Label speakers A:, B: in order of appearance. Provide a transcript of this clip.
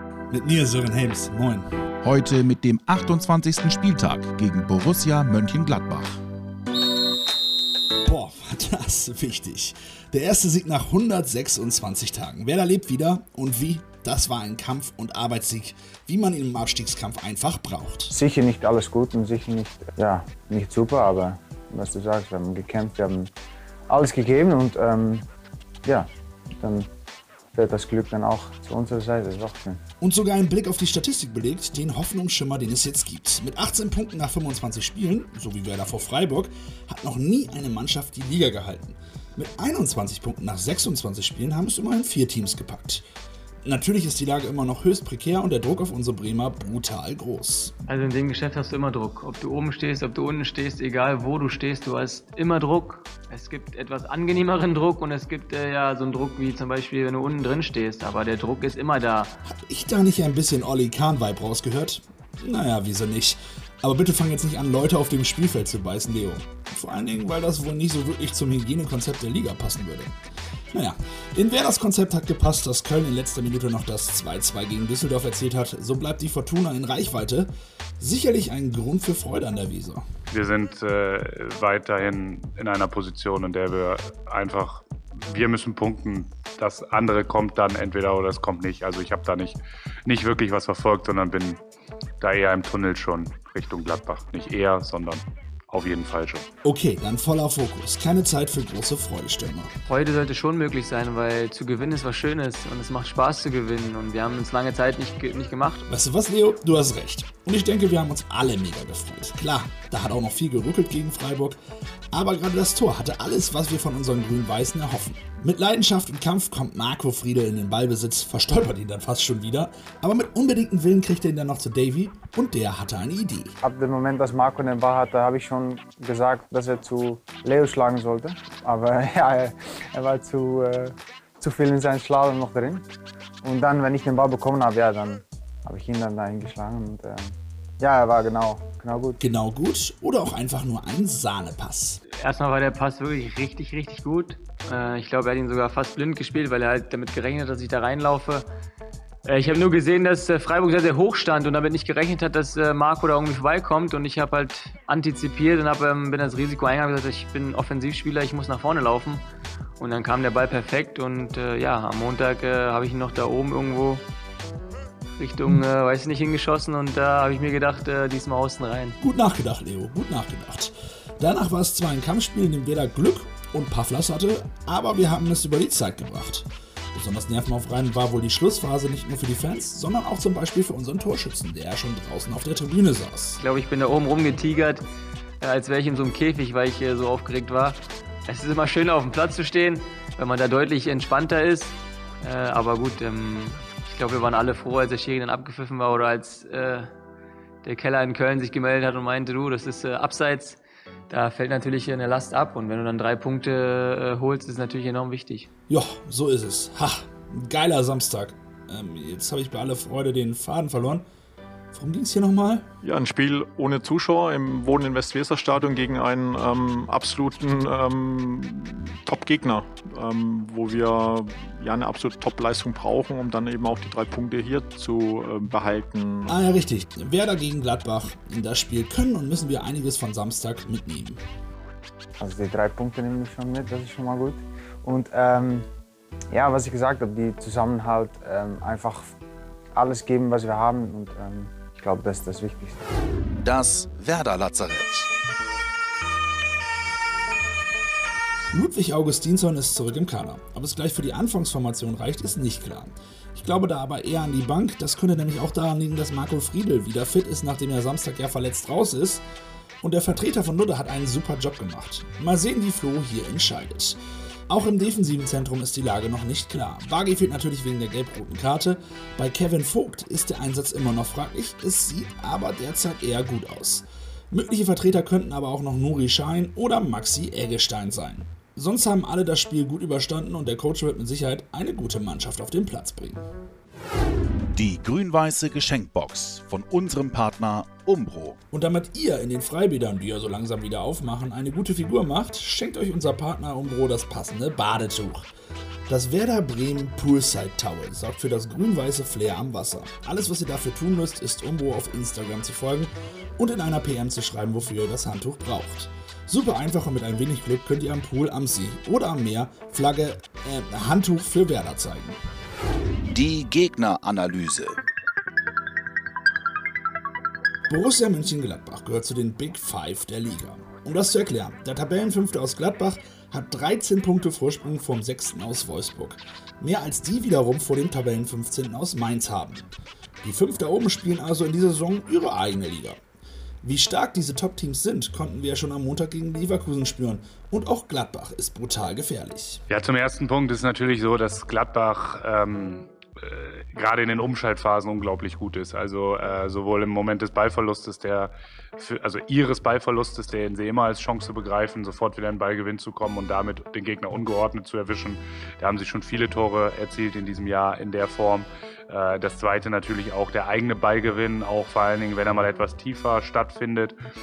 A: Mit mir Sören Helms. Moin.
B: Heute mit dem 28. Spieltag gegen Borussia Mönchengladbach.
A: Boah, war das wichtig. Der erste Sieg nach 126 Tagen. Wer da lebt wieder und wie? Das war ein Kampf- und Arbeitssieg, wie man ihn im Abstiegskampf einfach braucht.
C: Sicher nicht alles gut und sicher nicht, ja, nicht super, aber was du sagst, wir haben gekämpft, wir haben alles gegeben und ähm, ja, dann wird das Glück dann auch zu unserer Seite. Schön.
A: Und sogar ein Blick auf die Statistik belegt den Hoffnungsschimmer, den es jetzt gibt. Mit 18 Punkten nach 25 Spielen, so wie Werder vor Freiburg, hat noch nie eine Mannschaft die Liga gehalten. Mit 21 Punkten nach 26 Spielen haben es immerhin vier Teams gepackt. Natürlich ist die Lage immer noch höchst prekär und der Druck auf unsere Bremer brutal groß.
D: Also in dem Geschäft hast du immer Druck. Ob du oben stehst, ob du unten stehst, egal wo du stehst, du hast immer Druck. Es gibt etwas angenehmeren Druck und es gibt äh, ja so einen Druck wie zum Beispiel, wenn du unten drin stehst. Aber der Druck ist immer da.
A: Hab ich da nicht ein bisschen Olli Kahn-Vibe rausgehört? Naja, wieso nicht? Aber bitte fang jetzt nicht an, Leute auf dem Spielfeld zu beißen, Leo. Vor allen Dingen, weil das wohl nicht so wirklich zum Hygienekonzept der Liga passen würde. Naja, in wer das Konzept hat gepasst, dass Köln in letzter Minute noch das 2-2 gegen Düsseldorf erzielt hat, so bleibt die Fortuna in Reichweite. Sicherlich ein Grund für Freude an der Weser.
E: Wir sind äh, weiterhin in einer Position, in der wir einfach, wir müssen punkten. Das andere kommt dann entweder oder es kommt nicht. Also ich habe da nicht, nicht wirklich was verfolgt, sondern bin da eher im Tunnel schon Richtung Gladbach. Nicht eher, sondern auf jeden Fall schon.
A: Okay, dann voller Fokus. Keine Zeit für große Freudestürmer.
D: Freude sollte schon möglich sein, weil zu gewinnen ist was Schönes und es macht Spaß zu gewinnen und wir haben uns lange Zeit nicht, nicht gemacht.
A: Weißt du was, Leo? Du hast recht. Und ich denke, wir haben uns alle mega gefreut. Klar, da hat auch noch viel gerückelt gegen Freiburg, aber gerade das Tor hatte alles, was wir von unseren Grün-Weißen erhoffen. Mit Leidenschaft und Kampf kommt Marco Friedel in den Ballbesitz, verstolpert ihn dann fast schon wieder, aber mit unbedingtem Willen kriegt er ihn dann noch zu Davy und der hatte eine Idee.
C: Ab dem Moment, dass Marco den Ball hatte, habe ich schon gesagt, dass er zu Leo schlagen sollte. Aber ja, er war zu, äh, zu viel in seinem Slalom noch drin. Und dann, wenn ich den Ball bekommen habe, ja, dann habe ich ihn dann dahin geschlagen. Und, äh, ja, er war genau, genau gut.
A: Genau gut oder auch einfach nur ein Sahnepass.
D: Erstmal war der Pass wirklich richtig, richtig gut. Äh, ich glaube, er hat ihn sogar fast blind gespielt, weil er halt damit gerechnet hat, dass ich da reinlaufe. Äh, ich habe nur gesehen, dass äh, Freiburg sehr, sehr hoch stand und damit nicht gerechnet hat, dass Marco da irgendwie vorbeikommt. Und ich habe halt antizipiert und hab, ähm, bin das Risiko eingegangen und gesagt, ich bin Offensivspieler, ich muss nach vorne laufen. Und dann kam der Ball perfekt und ja, am Montag habe ich ihn noch da oben irgendwo Richtung, äh, weiß ich nicht, hingeschossen und da habe ich mir gedacht, äh, diesmal außen rein.
A: Gut nachgedacht, Leo, gut nachgedacht. Danach war es zwar ein Kampfspiel, in dem Werder Glück und Pafflas hatte, aber wir haben es über die Zeit gebracht. Besonders nervenaufreibend war wohl die Schlussphase nicht nur für die Fans, sondern auch zum Beispiel für unseren Torschützen, der schon draußen auf der Tribüne saß.
D: Ich glaube, ich bin da oben rumgetigert, äh, als wäre ich in so einem Käfig, weil ich äh, so aufgeregt war. Es ist immer schöner auf dem Platz zu stehen, wenn man da deutlich entspannter ist. Äh, aber gut, ähm, ich glaube, wir waren alle froh, als der Schiri dann abgepfiffen war oder als äh, der Keller in Köln sich gemeldet hat und meinte, du, das ist äh, abseits. Da fällt natürlich eine Last ab und wenn du dann drei Punkte äh, holst, ist es natürlich enorm wichtig.
A: Ja, so ist es. Ha, geiler Samstag. Ähm, jetzt habe ich bei aller Freude den Faden verloren. Worum ging es hier nochmal?
F: Ja, ein Spiel ohne Zuschauer im Wohnen in Westweser-Stadion gegen einen ähm, absoluten ähm, Top-Gegner, ähm, wo wir ja eine absolute Top-Leistung brauchen, um dann eben auch die drei Punkte hier zu äh, behalten.
A: Ah ja, richtig. Werder gegen Gladbach. In das Spiel können und müssen wir einiges von Samstag mitnehmen.
C: Also die drei Punkte nehme ich schon mit, das ist schon mal gut. Und ähm, ja, was ich gesagt habe, die Zusammenhalt, ähm, einfach alles geben, was wir haben und ähm, glaube, das ist das Wichtigste.
B: Das Werder Lazarett.
A: Ludwig Augustinsson ist zurück im Kader. Ob es gleich für die Anfangsformation reicht, ist nicht klar. Ich glaube da aber eher an die Bank. Das könnte nämlich auch daran liegen, dass Marco Friedel wieder fit ist, nachdem er Samstag ja verletzt raus ist. Und der Vertreter von Ludde hat einen super Job gemacht. Mal sehen, wie Flo hier entscheidet. Auch im defensiven Zentrum ist die Lage noch nicht klar. Bagi fehlt natürlich wegen der gelb-roten Karte. Bei Kevin Vogt ist der Einsatz immer noch fraglich. Es sieht aber derzeit eher gut aus. Mögliche Vertreter könnten aber auch noch Nuri Schein oder Maxi Eggestein sein. Sonst haben alle das Spiel gut überstanden und der Coach wird mit Sicherheit eine gute Mannschaft auf den Platz bringen.
B: Die grün-weiße Geschenkbox von unserem Partner Umbro.
A: Und damit ihr in den Freibädern, die ja so langsam wieder aufmachen, eine gute Figur macht, schenkt euch unser Partner Umbro das passende Badetuch. Das Werder Bremen Poolside Towel sorgt für das grün-weiße Flair am Wasser. Alles, was ihr dafür tun müsst, ist Umbo auf Instagram zu folgen und in einer PM zu schreiben, wofür ihr das Handtuch braucht. Super einfach und mit ein wenig Glück könnt ihr am Pool, am See oder am Meer Flagge, äh, Handtuch für Werder zeigen.
B: Die Gegneranalyse.
A: Borussia Mönchengladbach gehört zu den Big Five der Liga. Um das zu erklären, der Tabellenfünfte aus Gladbach hat 13 Punkte Vorsprung vom 6. aus Wolfsburg. Mehr als die wiederum vor dem Tabellen 15. aus Mainz haben. Die fünf da oben spielen also in dieser Saison ihre eigene Liga. Wie stark diese Top-Teams sind, konnten wir ja schon am Montag gegen Leverkusen spüren. Und auch Gladbach ist brutal gefährlich.
E: Ja, zum ersten Punkt ist natürlich so, dass Gladbach ähm, äh, gerade in den Umschaltphasen unglaublich gut ist. Also äh, sowohl im Moment des Ballverlustes, der für, also ihres Ballverlustes, den sie immer als Chance begreifen, sofort wieder in Ballgewinn zu kommen und damit den Gegner ungeordnet zu erwischen. Da haben sie schon viele Tore erzielt in diesem Jahr in der Form. Äh, das zweite natürlich auch der eigene Ballgewinn, auch vor allen Dingen, wenn er mal etwas tiefer stattfindet,